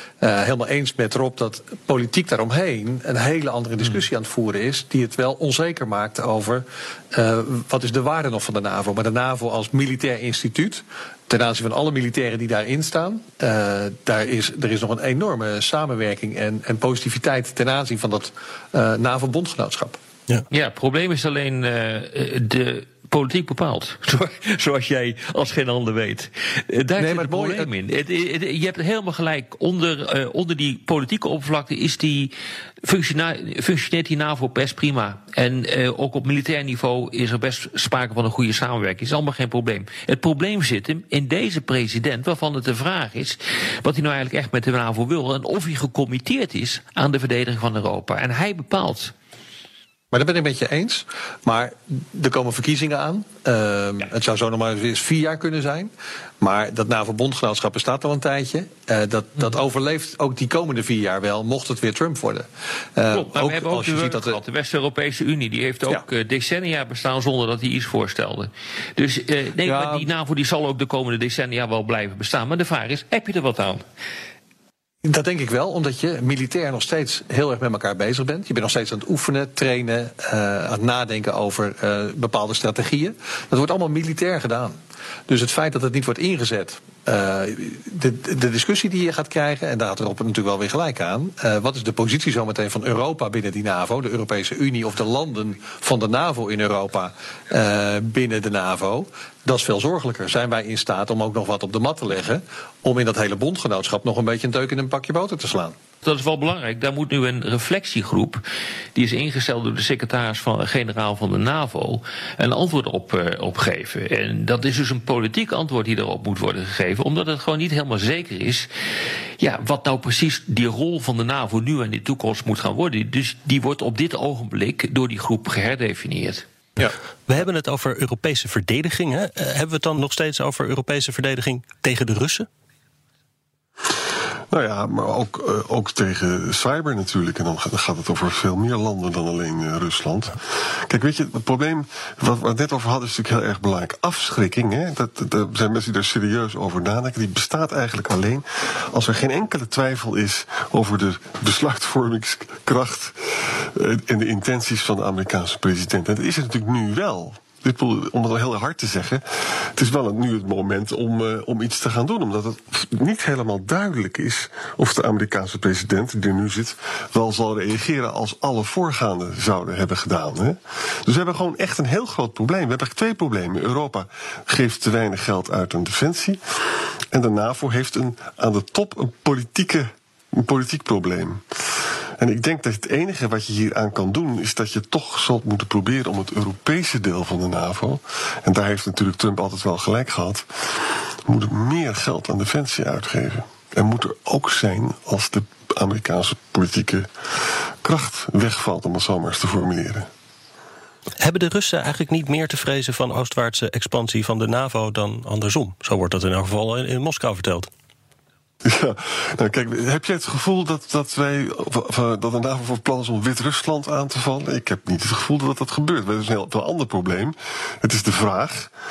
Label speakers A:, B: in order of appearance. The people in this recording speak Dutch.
A: Uh, helemaal eens met Rob dat politiek daaromheen een hele andere discussie aan het voeren is. Die het wel onzeker maakt over uh, wat is de waarde nog van de NAVO. Maar de NAVO als militair instituut, ten aanzien van alle militairen die daarin staan, uh, daar is, er is nog een enorme samenwerking en, en positiviteit ten aanzien van dat NAVO-bondgenootschap.
B: Ja. ja, het probleem is alleen de politiek bepaald. Zoals jij als geen ander weet. Eh, daar nee, zit het probleem in. Je hebt helemaal gelijk. Onder, uh, onder die politieke oppervlakte is die, functioneert die NAVO best prima. En uh, ook op militair niveau is er best sprake van een goede samenwerking. Is allemaal geen probleem. Het probleem zit hem in deze president, waarvan het de vraag is wat hij nou eigenlijk echt met de NAVO wil. En of hij gecommitteerd is aan de verdediging van Europa. En hij bepaalt.
A: Maar dat ben ik met je eens. Maar er komen verkiezingen aan. Uh, Het zou zo nog maar eens vier jaar kunnen zijn. Maar dat NAVO-bondgenootschap bestaat al een tijdje. Uh, dat, dat mhm. overleeft ook die komende vier jaar wel, mocht het weer Trump worden.
B: Uh, Klopt, maar ook, we hebben ook de, dat de... de West-Europese Unie. Die heeft ook ja. Eh, decennia bestaan zonder dat hij iets voorstelde. Dus nee, ja. maar die NAVO die zal ook de komende decennia wel blijven bestaan. Maar de vraag is, heb je er wat aan?
A: Dat denk ik wel, omdat je militair nog steeds heel erg met elkaar bezig bent. Je bent nog steeds aan het oefenen, trainen, uh, aan het nadenken over uh, bepaalde strategieën. Dat wordt allemaal militair gedaan. Dus het feit dat het niet wordt ingezet. Uh, de, de, discussie die je gaat krijgen, en daar had Rob natuurlijk wel weer gelijk aan. Uh, wat is de positie zometeen van Europa binnen die NAVO, de Europese Unie of de landen van de NAVO in Europa uh, binnen de NAVO? Dat is veel zorgelijker. Zijn wij in staat om ook nog wat op de mat te leggen om in dat hele bondgenootschap nog een beetje een deuk in een pakje boter te slaan?
B: Dat is wel belangrijk. Daar moet nu een reflectiegroep, die is ingesteld door de secretaris van generaal van de NAVO, een antwoord op, uh, op geven. En dat is dus een politiek antwoord die erop moet worden gegeven, omdat het gewoon niet helemaal zeker is ja, wat nou precies die rol van de NAVO nu en in de toekomst moet gaan worden. Dus die wordt op dit ogenblik door die groep geherdefinieerd.
C: Ja. We hebben het over Europese verdediging. Hè? Uh, hebben we het dan nog steeds over Europese verdediging tegen de Russen?
D: Nou ja, maar ook, uh, ook tegen cyber natuurlijk. En dan gaat het over veel meer landen dan alleen uh, Rusland. Kijk, weet je, het probleem wat we het net over hadden is natuurlijk heel erg belangrijk. Afschrikking, hè? Dat, dat zijn mensen die daar serieus over nadenken. Die bestaat eigenlijk alleen als er geen enkele twijfel is over de besluitvormingskracht uh, en de intenties van de Amerikaanse president. En dat is het natuurlijk nu wel om het wel heel hard te zeggen, het is wel nu het moment om, uh, om iets te gaan doen. Omdat het niet helemaal duidelijk is of de Amerikaanse president, die er nu zit, wel zal reageren als alle voorgaande zouden hebben gedaan. Hè? Dus we hebben gewoon echt een heel groot probleem. We hebben twee problemen. Europa geeft te weinig geld uit aan defensie. En de NAVO heeft een, aan de top een, politieke, een politiek probleem. En ik denk dat het enige wat je hier aan kan doen, is dat je toch zult moeten proberen om het Europese deel van de NAVO, en daar heeft natuurlijk Trump altijd wel gelijk gehad, moet meer geld aan defensie uitgeven. En moet er ook zijn als de Amerikaanse politieke kracht wegvalt, om het zo maar eens te formuleren.
C: Hebben de Russen eigenlijk niet meer te vrezen van oostwaartse expansie van de NAVO dan andersom? Zo wordt dat in elk geval in Moskou verteld.
D: Ja, nou kijk, heb jij het gevoel dat, dat wij, dat de NAVO van plan is om Wit-Rusland aan te vallen? Ik heb niet het gevoel dat dat gebeurt. Dat is een heel, ander probleem. Het is de vraag,